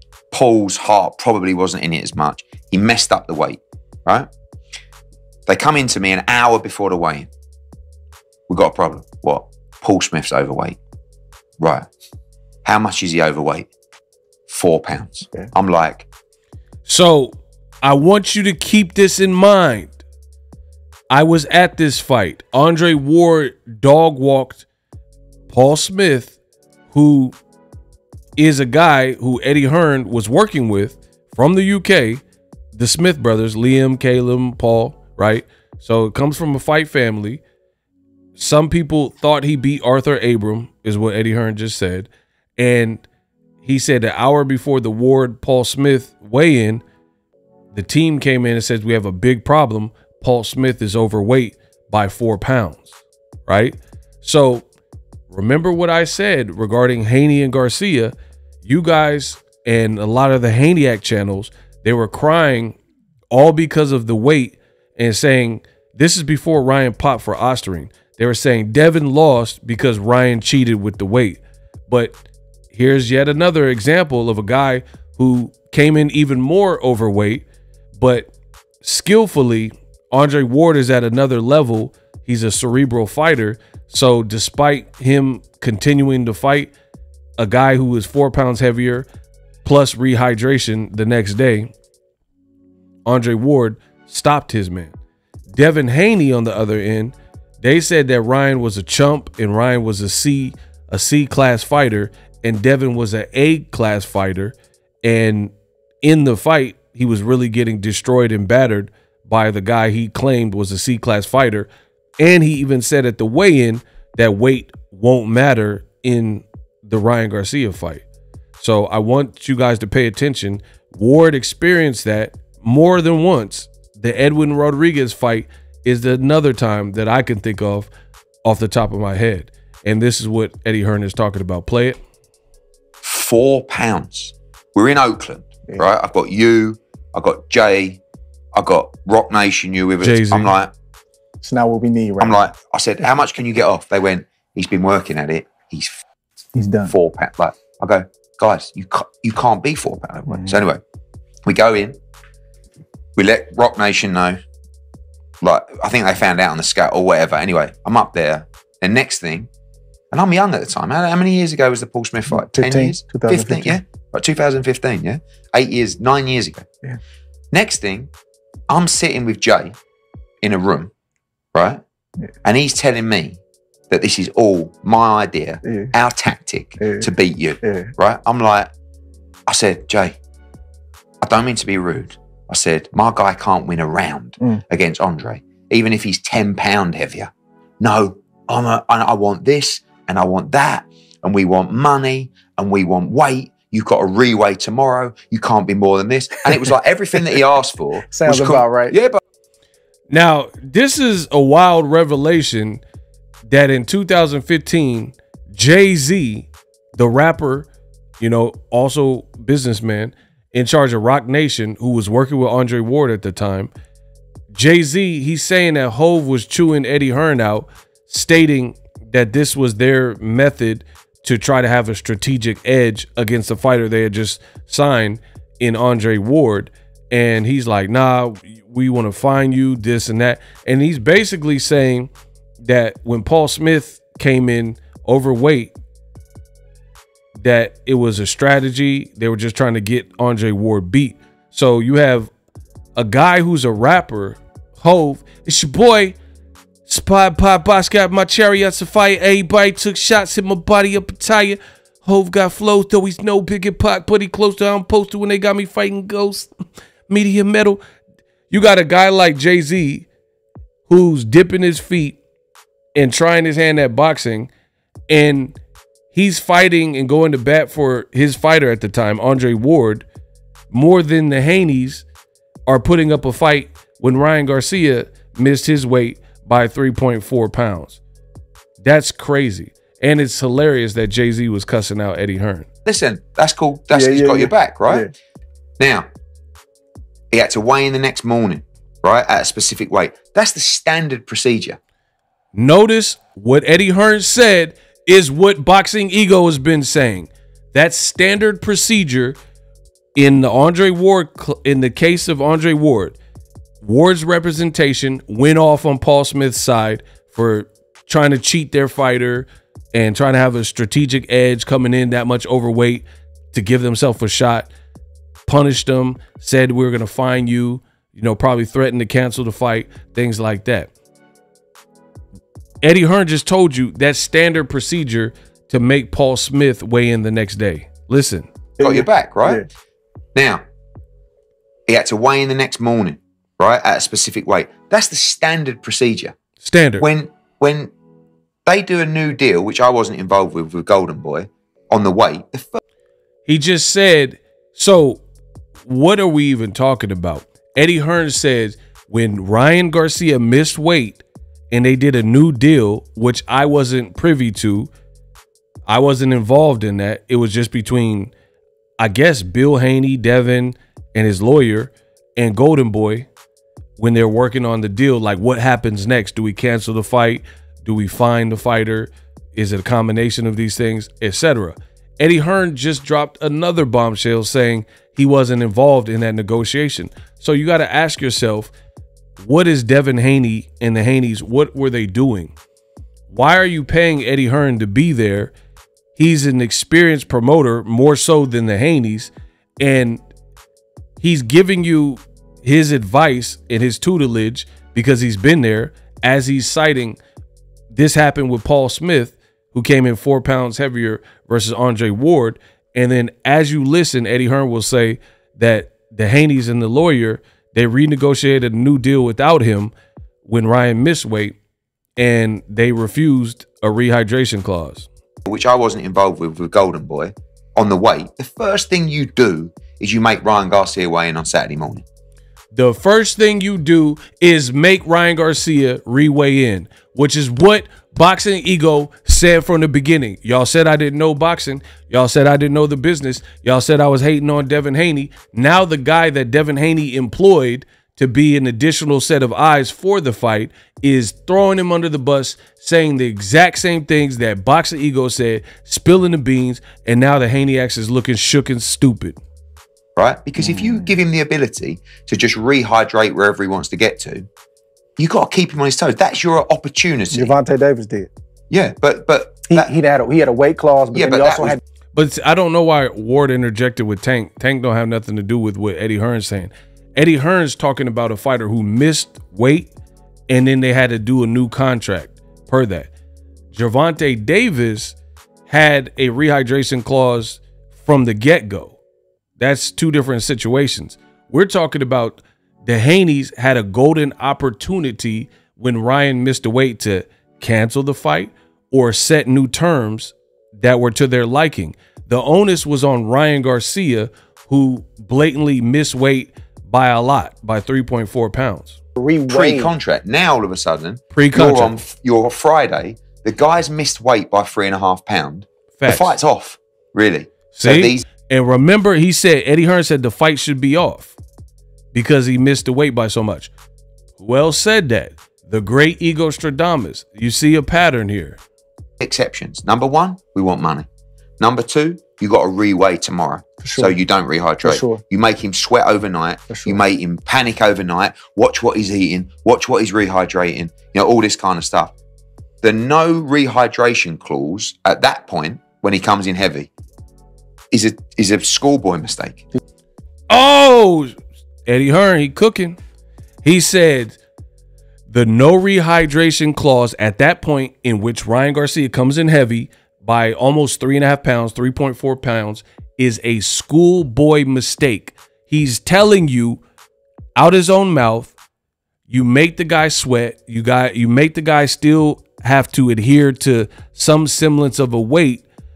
Paul's heart probably wasn't in it as much. He messed up the weight, right? They come into me an hour before the weigh-in. We've got a problem. What? Paul Smith's overweight. Right. How much is he overweight? Four pounds. Okay. I'm like, So I want you to keep this in mind. I was at this fight. Andre Ward dog walked Paul Smith, who is a guy who Eddie Hearn was working with from the UK the Smith brothers, Liam, Caleb, Paul, right? So it comes from a fight family. Some people thought he beat Arthur Abram, is what Eddie Hearn just said. And he said an hour before the Ward Paul Smith weigh in, the team came in and says, We have a big problem. Paul Smith is overweight by four pounds, right? So remember what I said regarding Haney and Garcia. You guys and a lot of the Haniac channels, they were crying all because of the weight and saying this is before Ryan popped for Ostarine. They were saying Devin lost because Ryan cheated with the weight. But here's yet another example of a guy who came in even more overweight, but skillfully, Andre Ward is at another level. He's a cerebral fighter. So despite him continuing to fight a guy who is four pounds heavier plus rehydration the next day, Andre Ward stopped his man. Devin Haney on the other end, they said that Ryan was a chump and Ryan was a C, a C class fighter, and Devin was an A class fighter. And in the fight, he was really getting destroyed and battered by the guy he claimed was a C class fighter. And he even said at the weigh in that weight won't matter in the Ryan Garcia fight. So I want you guys to pay attention. Ward experienced that more than once. The Edwin Rodriguez fight is another time that I can think of off the top of my head. And this is what Eddie Hearn is talking about. Play it. Four pounds. We're in Oakland, Yeah. right? I've got you, I've got Jay, I've got Roc Nation, you with us. Jay-Z. I'm like, It's not what we need right I'm like, I said, how much can you get off? They went, he's been working at it. He's He's done. four pounds. Like, I go, guys, you can't, you can't be four pounds. Mhm. So anyway, we go in, we let Roc Nation know. Like, I think they found out on the scale or whatever. Anyway, I'm up there. The next thing, and I'm young at the time. How, how many years ago was the Paul Smith fight? 10 years? 2015. 15, yeah? Right, 2015, yeah? Eight years, nine years ago. Yeah. Next thing, I'm sitting with Jay in a room, right? Yeah. And he's telling me that this is all my idea, Yeah. our tactic Yeah. to beat you, right? I'm like, I said, Jay, I don't mean to be rude. I said, my guy can't win a round Mm. against Andre, even if he's 10 pound heavier. No, I'm a, I I want this and I want that. And we want money and we want weight. You've got to reweigh tomorrow. You can't be more than this. And it was like everything that he asked for. Sounds was com- about right. Yeah, but Now, this is a wild revelation that in 2015, Jay Z, the rapper, you know, also businessman in charge of Roc Nation, who was working with Andre Ward at the time, Jay Z, he's saying that Hove was chewing Eddie Hearn out, stating that this was their method to try to have a strategic edge against the fighter they had just signed in Andre Ward. And he's like, nah, we want to find you, this and that. And he's basically saying that when Paul Smith came in overweight, that it was a strategy. They were just trying to get Andre Ward beat. So you have a guy who's a rapper, Hove. It's your boy, Spy Pop Boss got my chariots to fire. Everybody took shots, hit my body up a tire. Hove got flows, though he's no bigger pot, but he close to I'm posted when they got me fighting ghosts. Media metal. You got a guy like Jay Z who's dipping his feet and trying his hand at boxing, and he's fighting and going to bat for his fighter at the time, Andre Ward, more than the Haneys are putting up a fight when Ryan Garcia missed his weight by 3.4 pounds. That's crazy. And it's hilarious that Jay Z was cussing out Eddie Hearn. listen, that's cool. That's Yeah, he's yeah, got yeah. your back, right? Yeah. Now, he had to weigh in the next morning, right, at a specific weight. That's the standard procedure. Notice what Eddie Hearn said is what Boxing Ego has been saying. That standard procedure in the Andre Ward in the case of Andre Ward. Ward's representation went off on Paul Smith's side for trying to cheat their fighter and trying to have a strategic edge coming in that much overweight to give themselves a shot. Punished them, said we are going to fine you, you know, probably threatened to cancel the fight, things like that. Eddie Hearn just told you that standard procedure to make Paul Smith weigh in the next day. Listen, Got your back, right? Yeah. Now, He had to weigh in the next morning, right, at a specific weight. That's the standard procedure. Standard. When when they do a new deal, which I wasn't involved with with Golden Boy, on the weight, the He just said, so what are we even talking about? Eddie Hearn says when Ryan Garcia missed weight and they did a new deal, which I wasn't privy to, I wasn't involved in that. It was just between, I guess, Bill Haney, Devin, and his lawyer, and Golden Boy when they're working on the deal. Like, what happens next? Do we cancel the fight? Do we find the fighter? Is it a combination of these things, etc.? Eddie Hearn just dropped another bombshell saying he wasn't involved in that negotiation. So you got to ask yourself, what is Devin Haney and the Haneys? What were they doing? Why are you paying Eddie Hearn to be there? He's an experienced promoter more so than the Haneys, and he's giving you his advice and his tutelage because he's been there as he's citing this happened with Paul Smith, who came in four pounds heavier versus Andre Ward. And then as you listen, Eddie Hearn will say that the Haneys and the lawyer, they renegotiated a new deal without him when Ryan missed weight and they refused a rehydration clause. which I wasn't involved with with Golden Boy, on the weight, the first thing you do is you make Ryan Garcia weigh in on Saturday morning. The first thing you do is make Ryan Garcia reweigh in, which is what Boxing Ego said from the beginning. Y'all said I didn't know boxing. Y'all said I didn't know the business. Y'all said I was hating on Devin Haney. Now the guy that Devin Haney employed to be an additional set of eyes for the fight is throwing him under the bus, saying the exact same things that Boxing Ego said, spilling the beans, and now the Haniacs is looking shook and stupid. Right? Because if you hmm. give him the ability to just rehydrate wherever he wants to get to, you got to keep him on his toes. That's your opportunity. Gervonta Davis did. yeah, but but He, that- he had a, he had a weight clause, but Yeah, but he also was- had But I don't know why Ward interjected with Tank. Tank don't have nothing to do with what Eddie Hearn's saying. Eddie Hearn's talking about a fighter who missed weight and then they had to do a new contract per that. Gervonta Davis had a rehydration clause from the get-go. That's two different situations. We're talking about the Haneys had a golden opportunity when Ryan missed the weight to cancel the fight or set new terms that were to their liking. The onus was on Ryan Garcia, who blatantly missed weight by a lot, by 3.4 pounds. reweighed. pre-contract. Now all of a sudden, Pre-contract. you're on you're Friday. The guy's missed weight by three and a half pound. Facts. The fight's off. Really. So See? these and remember, he said, Eddie Hearn said the fight should be off because he missed the weight by so much. Who else said that? The great Ego Stradamus. You see a pattern here. exceptions. Number one, we want money. Number two, you got to reweigh tomorrow. sure. So you don't rehydrate. sure. You make him sweat overnight. sure. You make him panic overnight. Watch what he's eating. Watch what he's rehydrating. You know, all this kind of stuff. The no rehydration clause at that point, when he comes in heavy, is a is a schoolboy mistake. Oh, Eddie Hearn, he cooking. He said the no rehydration clause at that point in which Ryan Garcia comes in heavy by almost three and a half pounds, 3.4 pounds, is a schoolboy mistake. He's telling you out his own mouth, you make the guy sweat, you got you make the guy still have to adhere to some semblance of a weight,